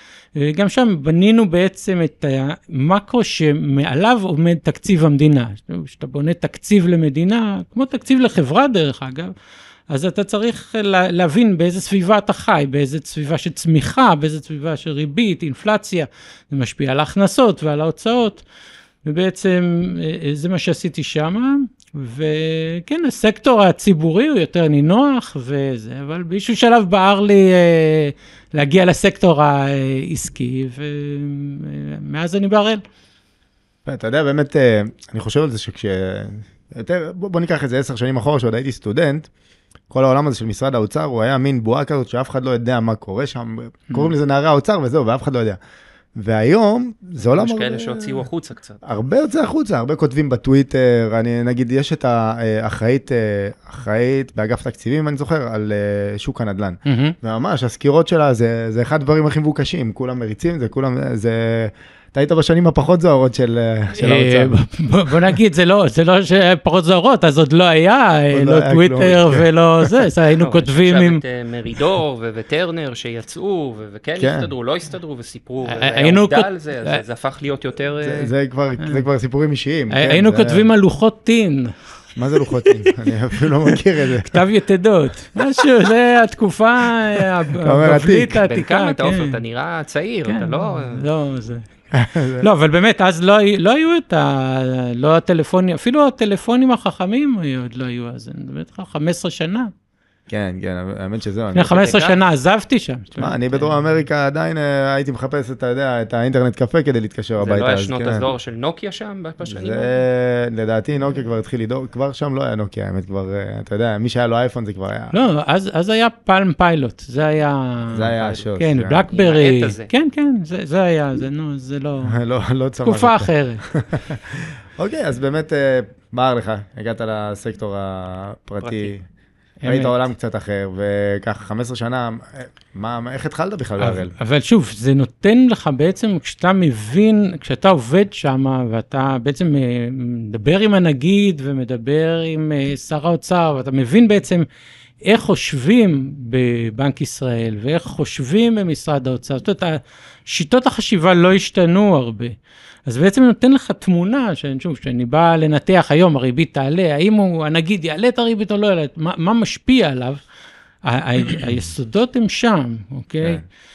גם שם בנינו בעצם את המקרו שמעליו עומד תקציב המדינה. כשאתה בונה תקציב למדינה, כמו תקציב לחברה דרך אגב, אז אתה צריך להבין באיזה סביבה אתה חי, באיזה סביבה של צמיחה, באיזה סביבה של ריבית, אינפלציה, זה משפיע על ההכנסות ועל ההוצאות, ובעצם אה, אה, זה מה שעשיתי שם, וכן, הסקטור הציבורי הוא יותר נינוח וזה, אבל באיזשהו שלב בער לי אה, להגיע לסקטור העסקי, ומאז אני בהראל. אתה יודע, באמת, אני חושב על זה שכש... בוא ניקח את זה עשר שנים אחורה, שעוד הייתי סטודנט, כל העולם הזה של משרד האוצר, הוא היה מין בועה כזאת שאף אחד לא יודע מה קורה שם, קוראים לזה נערי האוצר וזהו, ואף אחד לא יודע. והיום זה עולם... יש כאלה שהוציאו החוצה קצת. הרבה יוצא החוצה, הרבה כותבים בטוויטר, אני נגיד, יש את האחראית, אה, אחראית באגף תקציבים, אני זוכר, על אה, שוק הנדל"ן. וממש, הסקירות שלה זה, זה אחד הדברים הכי מבוקשים, כולם מריצים, זה כולם, זה... אתה היית בשנים הפחות זוהרות של, אה, של האוצר. בוא נגיד, זה לא, זה לא פחות זוהרות, אז עוד לא היה, לא, לא טוויטר כן. ולא זה, היינו לא, כותבים עם... את מרידור וטרנר שיצאו, וכן כן. הסתדרו, לא הסתדרו, וסיפרו, והעובדה על זה, זה הפך להיות יותר... זה כבר סיפורים אישיים. היינו כותבים על לוחות טין. מה זה לוחותים? אני אפילו לא מכיר את זה. כתב יתדות, משהו, זה התקופה אה, אומר הבבלית עתיק. בן העתיקה. כמה אתה כן. עופר? אתה נראה צעיר, כן, אתה לא... לא, זה... לא, אבל באמת, אז לא, לא היו את ה... לא הטלפונים, אפילו הטלפונים החכמים עוד לא היו אז, אני מדבר איתך 15 שנה. כן, כן, האמת שזהו. לפני 15 בדקה? שנה עזבתי שם. מה, אני בדרום אמריקה עדיין אה, הייתי מחפש, אתה יודע, את האינטרנט קפה כדי להתקשר זה הביתה. לא היה שנות כן. הדור של נוקיה שם בשנים? זה, לדעתי נוקיה כבר התחיל לדאוג, כבר שם לא היה נוקיה, האמת כבר, אה, אתה יודע, מי שהיה לו אייפון זה כבר היה, לא, אז, אז היה פלם פיילוט, זה היה... זה היה השוס. כן, בלקברי, הזה. כן, כן, זה, זה היה, זה, נו, זה לא... לא, לא צמח. תקופה. אחרת. אוקיי, אז באמת, אה, בער לך, הגעת לסקטור הפרטי, פרטי. ראית. עולם קצת אחר, וככה 15 שנה, מה, מה- איך התחלת בכלל אבל, בהראל? אבל שוב, זה נותן לך בעצם, כשאתה מבין, כשאתה עובד שם, ואתה בעצם אה, מדבר עם הנגיד ומדבר עם אה, שר האוצר, ואתה מבין בעצם איך חושבים בבנק ישראל ואיך חושבים במשרד האוצר, זאת אומרת, שיטות החשיבה לא השתנו הרבה. אז בעצם נותן לך תמונה, שוב, כשאני בא לנתח היום, הריבית תעלה, האם הוא, הנגיד יעלה את הריבית או לא יעלה, מה, מה משפיע עליו? היסודות הם שם, אוקיי?